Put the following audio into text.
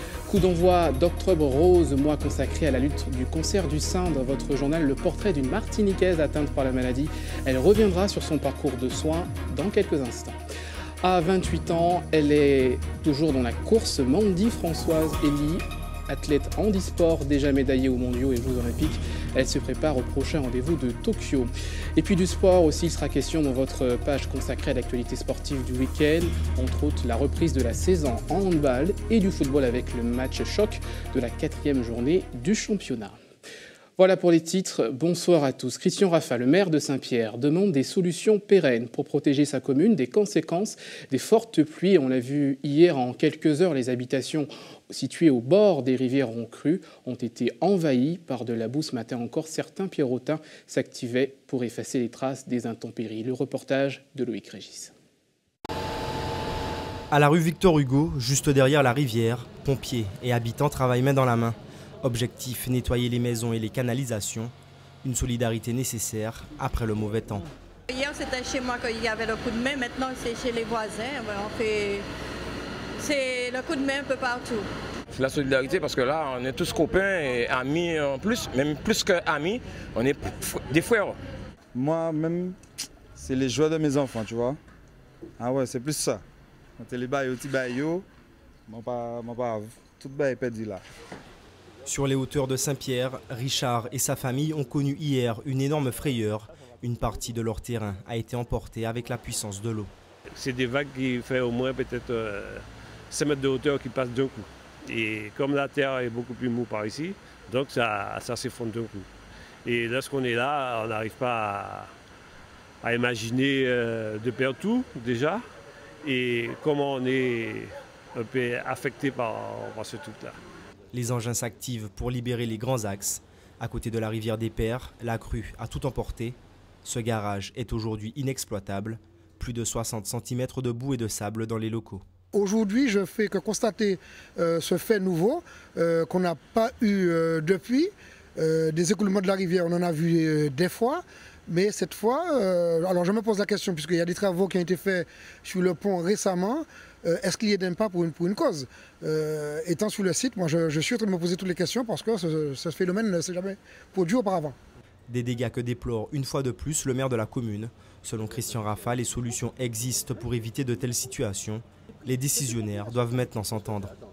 Coup d'envoi d'Octobre Rose, mois consacré à la lutte du cancer du sein. Dans votre journal, le portrait d'une Martiniquaise atteinte par la maladie. Elle reviendra sur son parcours de soins dans quelques instants. À 28 ans, elle est toujours dans la course. Mandy Françoise Elie athlète handisport déjà médaillée aux mondiaux et Jeux olympiques. Elle se prépare au prochain rendez-vous de Tokyo. Et puis du sport aussi, il sera question dans votre page consacrée à l'actualité sportive du week-end, entre autres la reprise de la saison en handball et du football avec le match choc de la quatrième journée du championnat. Voilà pour les titres. Bonsoir à tous. Christian Raffa, le maire de Saint-Pierre, demande des solutions pérennes pour protéger sa commune des conséquences des fortes pluies. On l'a vu hier en quelques heures, les habitations situées au bord des rivières ont cru, ont été envahies par de la boue. Ce matin encore, certains pierrotins s'activaient pour effacer les traces des intempéries. Le reportage de Loïc Régis. À la rue Victor Hugo, juste derrière la rivière, pompiers et habitants travaillent main dans la main. Objectif, nettoyer les maisons et les canalisations. Une solidarité nécessaire après le mauvais temps. Hier, c'était chez moi qu'il y avait le coup de main. Maintenant, c'est chez les voisins. On fait... C'est le coup de main un peu partout. La solidarité parce que là, on est tous copains et amis en plus, même plus qu'amis, on est des frères. Moi, même, c'est les joies de mes enfants, tu vois. Ah ouais, c'est plus ça. Quand les bails au petit bail, mon pas, pas, tout est perdu là. Sur les hauteurs de Saint-Pierre, Richard et sa famille ont connu hier une énorme frayeur. Une partie de leur terrain a été emportée avec la puissance de l'eau. C'est des vagues qui font au moins peut-être 5 euh, mètres de hauteur qui passent d'un coup. Et comme la terre est beaucoup plus mou par ici, donc ça, ça s'effondre d'un coup. Et lorsqu'on est là, on n'arrive pas à, imaginer euh, de perdre tout déjà. Et comment on est un peu affecté par, par ce truc-là. Les engins s'activent pour libérer les grands axes. À côté de la rivière des Pères, la crue a tout emporté. Ce garage est aujourd'hui inexploitable. Plus de 60 cm de boue et de sable dans les locaux. Aujourd'hui, je fais que constater euh, ce fait nouveau euh, qu'on n'a pas eu euh, depuis. des écoulements de la rivière, on en a vu des fois. Mais cette fois, alors je me pose la question, puisqu'il y a des travaux qui ont été faits sur le pont récemment, est-ce qu'il y a d'impact pour une, pour une cause? Étant sur le site, moi je, suis en train de me poser toutes les questions parce que ce, phénomène ne s'est jamais produit auparavant. Des dégâts que déplore une fois de plus le maire de la commune. Selon Christian Raffa, les solutions existent pour éviter de telles situations. Les décisionnaires doivent maintenant s'entendre.